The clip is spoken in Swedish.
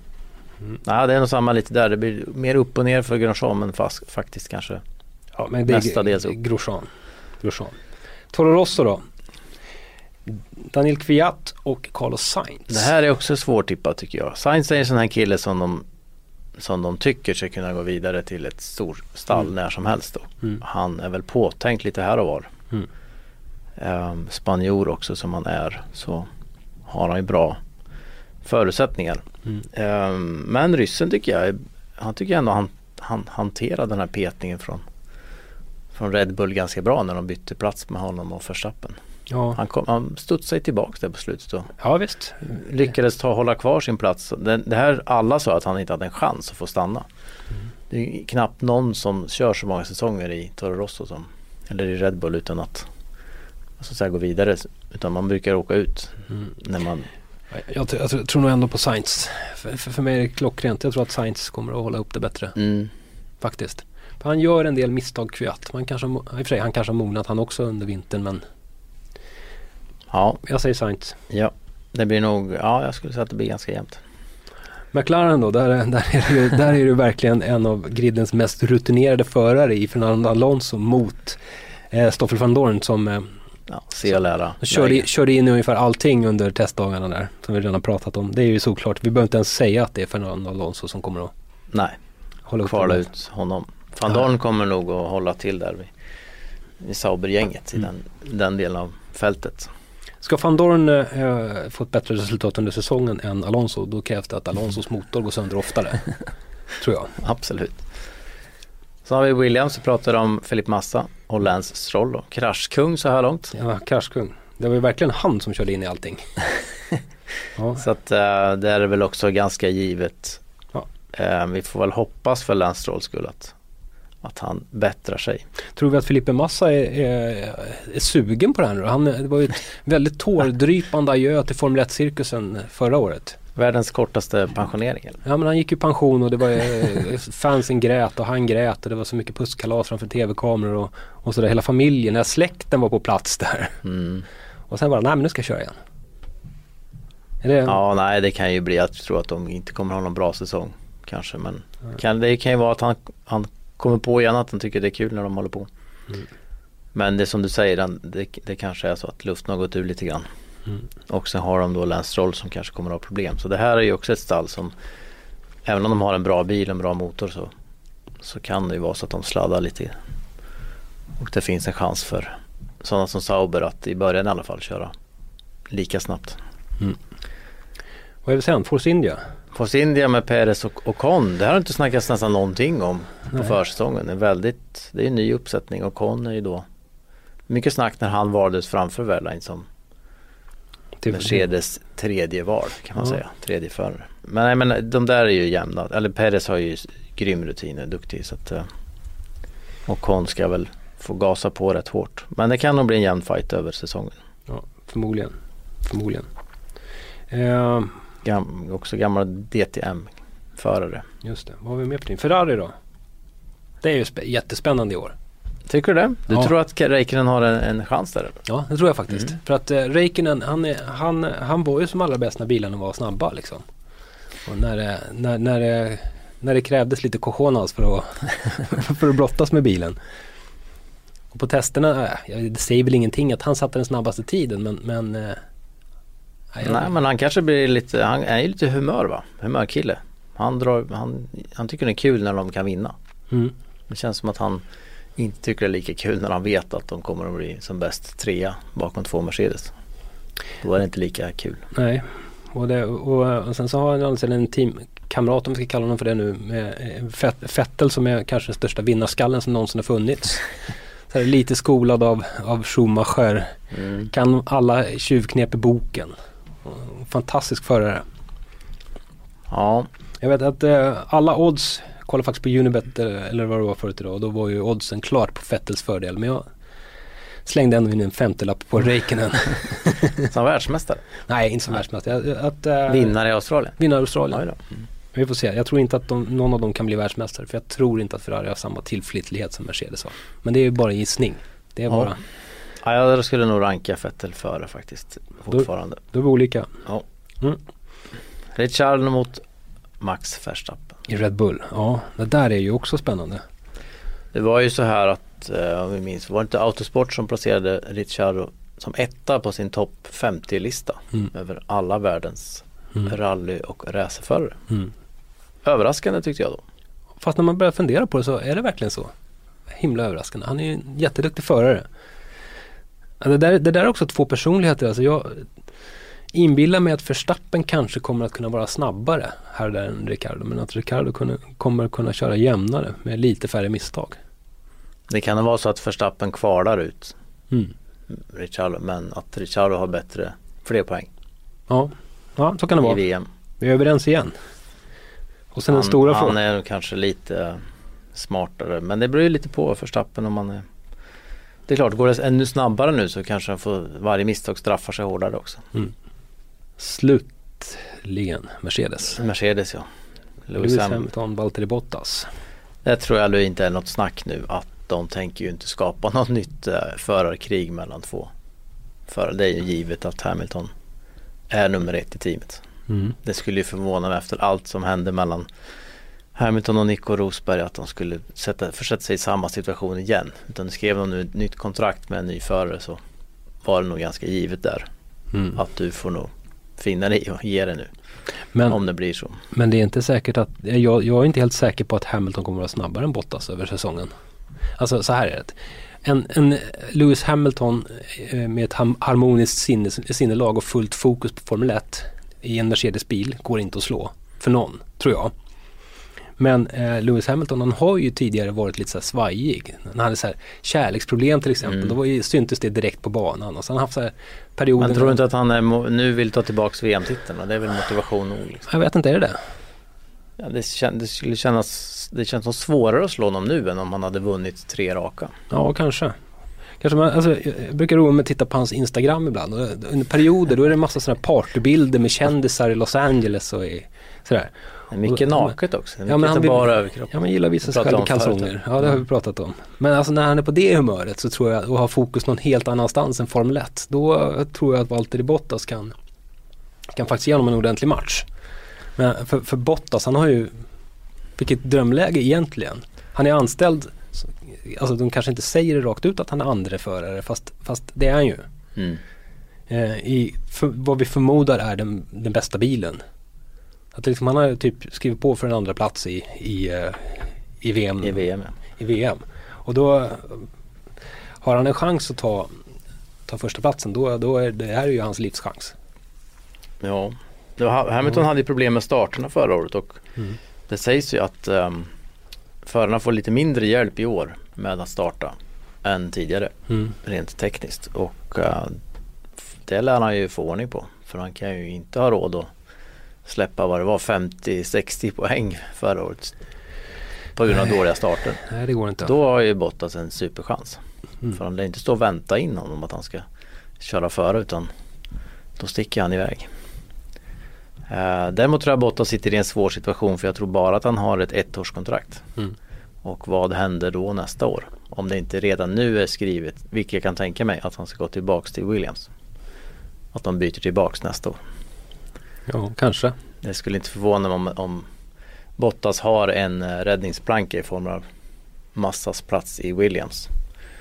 Mm. nej, det är nog samma lite där. Det blir mer upp och ner för Grosjean men fast, faktiskt kanske. Ja, men det Mestadels upp. Grosjean. Grosjean. Toro Rosso då? Daniel Kvyat och Carlos Sainz. Det här är också svårtippat tycker jag. Sainz är en sån här kille som de, som de tycker ska kunna gå vidare till ett stort stall Mm. när som helst. Då. Mm. Han är väl påtänkt lite här och var. Mm. Ehm, spanjor också som han är så har han ju bra förutsättningar. Mm. Ehm, men ryssen tycker jag, han tycker ändå han, han hanterar den här petningen från, från Red Bull ganska bra när de bytte plats med honom och Verstappen. Ja. Han, kom, han studsade tillbaka där på slutet och ja, visst. lyckades ta, hålla kvar sin plats. Det, det här, alla sa att han inte hade en chans att få stanna. Det är knappt någon som kör så många säsonger i Toro Rosso som, eller i Red Bull utan att så att säga, gå vidare. Utan man brukar åka ut Mm. när man Jag, tror- jag, tror- nog ändå på Sainz. För, för, för mig är det klockrent. Jag tror att Sainz kommer att hålla upp det bättre mm, faktiskt. För han gör en del misstag. Man kanske, mo- i och för sig, han kanske har mognat han också under vintern men Ja, jag säger Sainz. ja, det blir nog, ja jag skulle säga att det blir ganska jämnt. McLaren då, där, där, är det, där är det verkligen en av gridens mest rutinerade förare i Fernando Alonso mot eh, Stoffel van Dorn som eh, Ja, se och lära. körde, körde in ungefär allting under testdagarna där som vi redan pratat om. Det är ju såklart, vi behöver inte ens säga att det är Fernando Alonso som kommer att Nej, hålla kvala ut honom. Van Dorn kommer nog att hålla till där vid, vid Sauber-gänget i Mm. den, den delen av fältet. Ska van Dorn eh, få ett bättre resultat under säsongen än Alonso då krävs det att Alonsos motor går sönder oftare. tror jag. Absolut. Så har vi Williams, vi pratar om Filip Massa och Lance Stroll då. Kraschkung så här långt. Ja, kraschkung. Det var ju verkligen han som körde in i allting. ja, Så att eh, det är väl också ganska givet. Ja. Eh, vi får väl hoppas för Lance Strolls skull att, att han bättrar sig. tror vi att Felipe Massa är, är, är sugen på det här nu? Han, det var ju ett väldigt tårdrypande adjö till Formel 1-cirkusen förra året. Världens kortaste pensionering. Eller? Ja men han gick i pension och det var fansen grät och han grät och det var så mycket pusskalas framför tv-kameror och, och sådär. Hela familjen, hela släkten var på plats där. Mm. Och sen bara, nej men nu ska jag köra igen. Är det, Ja, nej det kan ju bli att jag tror att de inte kommer ha någon bra säsong. Kanske men kan, det kan ju vara att han, han kommer på igen att han tycker det är kul när de håller på. Mm. Men det som du säger, det, det kanske är så att luften har gått ur lite grann. Mm. Och sen har de då Lance som kanske kommer att ha problem. Så det här är ju också ett stall som även om de har en bra bil och en bra motor så, så kan det ju vara så att de sladdar lite. Och det finns en chans för sådana som Sauber att i början i alla fall köra lika snabbt. Vad är det sen? Force India? Force India med Perez och Ocon, det har inte snackats nästan någonting om på Nej. försäsongen. Det är, väldigt, det är en ny uppsättning. Ocon är ju då mycket snack när han valdes framför Wehrlein som Mercedes tredje val kan man Ja. säga. Tredje förare. Men, men de där är ju jämna. Eller Perez har ju grym rutin och är duktig. Så att, eh, Ocon ska väl få gasa på rätt hårt. Men det kan nog bli en jämn fight över säsongen. Ja, förmodligen. Förmodligen. Eh, Gam, också gammal DTM-förare. just det, vad har vi mer på din? Ferrari då? Det är ju spä- jättespännande i år. Tycker du det? Du Ja. tror att Räikkönen har en, en chans där? eller? Ja, det tror jag faktiskt. Mm. För att eh, Räikkönen, han, är- han, han var ju som allra bäst när bilarna var snabba liksom. Och när det, när, när det, när det krävdes lite cojones för att, för att brottas med bilen. Och på testerna, ja, det säger väl ingenting att han satte den snabbaste tiden men, men eh, Nej men han kanske blir lite, han är ju lite humör va? Humörkille. Han, drar, han, han tycker det är kul när de kan vinna. Mm. Det känns som att han inte tycker det är lika kul när han vet att de kommer att bli som bäst trea bakom två Mercedes. Då är det inte lika kul. Nej, och, det, och, och sen så har han alltså en teamkamrat om vi ska kalla honom för det nu med eh, Fett- Vettel som är kanske den största vinnarskallen som någonsin har funnits. Så lite skolad av, av Schumacher, Mm. kan alla tjuvknep i boken. Fantastisk förare. Ja, Jag vet att eh, alla odds, kolla faktiskt på Unibet eh, eller vad det var förut idag, och då var ju oddsen klart på Vettels fördel. Men jag slängde ändå in en femtelapp på Räikkönen. som världsmästare. Nej, inte som världsmästare. Jag- Att, eh, Vinnare i Australien. Vinna Australien. Oj då. Vi får se. Jag tror inte att de, någon av dem kan bli världsmästare. För jag tror inte att Ferrari har samma tillförlitlighet som Mercedes har. Men det är ju bara en gissning. Det är Ja. bara, Ja, jag skulle nog ranka Vettel före faktiskt. Fortfarande. då är vi olika. Ricciardo mot Max Verstappen. I Red Bull. Ja, det där är ju också spännande. Det var ju så här att, eh, om vi minns, var det inte Autosport som placerade Ricciardo som etta på sin topp 50-lista Mm. över alla världens Mm. rally och racerförare. Mm. Överraskande tyckte jag då. Fast när man börjar fundera på det så är det verkligen så. Himla överraskande. Han är ju en jätteduktig förare. Det där, det där är också två personligheter. Alltså jag inbillar mig att Verstappen kanske kommer att kunna vara snabbare här och där än Ricardo. Men att Ricardo kunna, kommer kunna köra jämnare med lite färre misstag. Det kan vara så att Verstappen kvalar ut Mm. Ricciardo men att Ricciardo har bättre, fler poäng Ja. ja, så kan det i vara. VM. Vi är överens igen. Och sen den han, stora han frågan. är kanske lite smartare men det beror ju lite på Verstappen om man är Det är klart, går det ännu snabbare nu så kanske han får varje misstag straffar sig hårdare också. Slutligen Mercedes. Mercedes ja. Lewis Lewis Hamilton. Hamilton, Valtteri Bottas. Det tror jag inte är något snack nu att de tänker ju inte skapa något nytt eh, förarkrig mellan två förare. Det är ju givet att Hamilton är nummer ett i teamet. Mm. Det skulle ju förvåna mig efter allt som hände mellan Hamilton och Nico Rosberg att de skulle sätta, försätta sig i samma situation igen. Utan skrev de nu ett nytt kontrakt med en ny förare så var det nog ganska givet där. Mm. Att du får nog finna dig och ge det nu. Men, om det blir så. Men det är inte säkert att, jag, jag är inte helt säker på att Hamilton kommer att vara snabbare än Bottas över säsongen. Alltså så här är det. En, en Lewis Hamilton eh, med ett harmoniskt sinne, sinnelag och fullt fokus på Formel 1 i en Mercedes-bil går inte att slå. För någon, tror jag. Men eh, Lewis Hamilton han har ju tidigare varit lite så här svajig. Han hade så här kärleksproblem till exempel. Mm. Då var ju, syntes det direkt på banan. Och sen haft så här perioder. Men tror inte att han är, nu vill ta tillbaka VM-titeln? Det är väl motivation nog? Liksom. Jag vet inte, är det det? Ja, det, kän, det skulle kännas, det känns som svårare att slå honom nu än om han hade vunnit tre raka. Ja, kanske. Kanske man, alltså, jag brukar roa mig att titta på hans Instagram ibland. under perioder då är det en massa sådana partybilder med kändisar i Los Angeles och i, sådär. Mycket naket också. Mycket ja, men han vill, bara överkropp. Ja men gillar vissa sig själv i kalsonger. Ja det har vi pratat om. Men alltså när han är på det humöret så tror jag och har fokus någon helt annanstans än Formel 1. Då tror jag att Valtteri Bottas kan, kan faktiskt ge honom en ordentlig match. Men för, för Bottas han har ju, vilket drömläge egentligen. Han är anställd, alltså de kanske inte säger det rakt ut att han är andre förare fast, fast det är han ju. Mm. Eh, i, för, vad vi förmodar är den, den bästa bilen. Att liksom han har typ skrivit på för en andra plats i, i, eh, i VM. I VM, ja. I VM. Och då har han en chans att ta, ta första platsen då, då är det här är ju hans livschans. Ja, Hamilton mm. hade problem med starterna förra året och mm. det sägs ju att um, förarna får lite mindre hjälp i år med att starta än tidigare mm. rent tekniskt och uh, det lär han ju få ordning på för han kan ju inte ha råd att släppa vad det var 50-60 poäng förra året. På grund av Nej. dåliga starter. Nej det går inte. Då har ju Bottas en superchans. Mm. För han lär inte stå och vänta in honom att han ska köra före utan då sticker han iväg. Uh, däremot tror jag Bottas sitter i en svår situation för jag tror bara att han har ett ettårskontrakt. Mm. Och vad händer då nästa år? Om det inte redan nu är skrivet, vilket jag kan tänka mig, att han ska gå tillbaks till Williams. Att de byter tillbaks nästa år. Ja, kanske. Det skulle inte förvåna mig om, om Bottas har en eh, räddningsplanka i form av Massas plats i Williams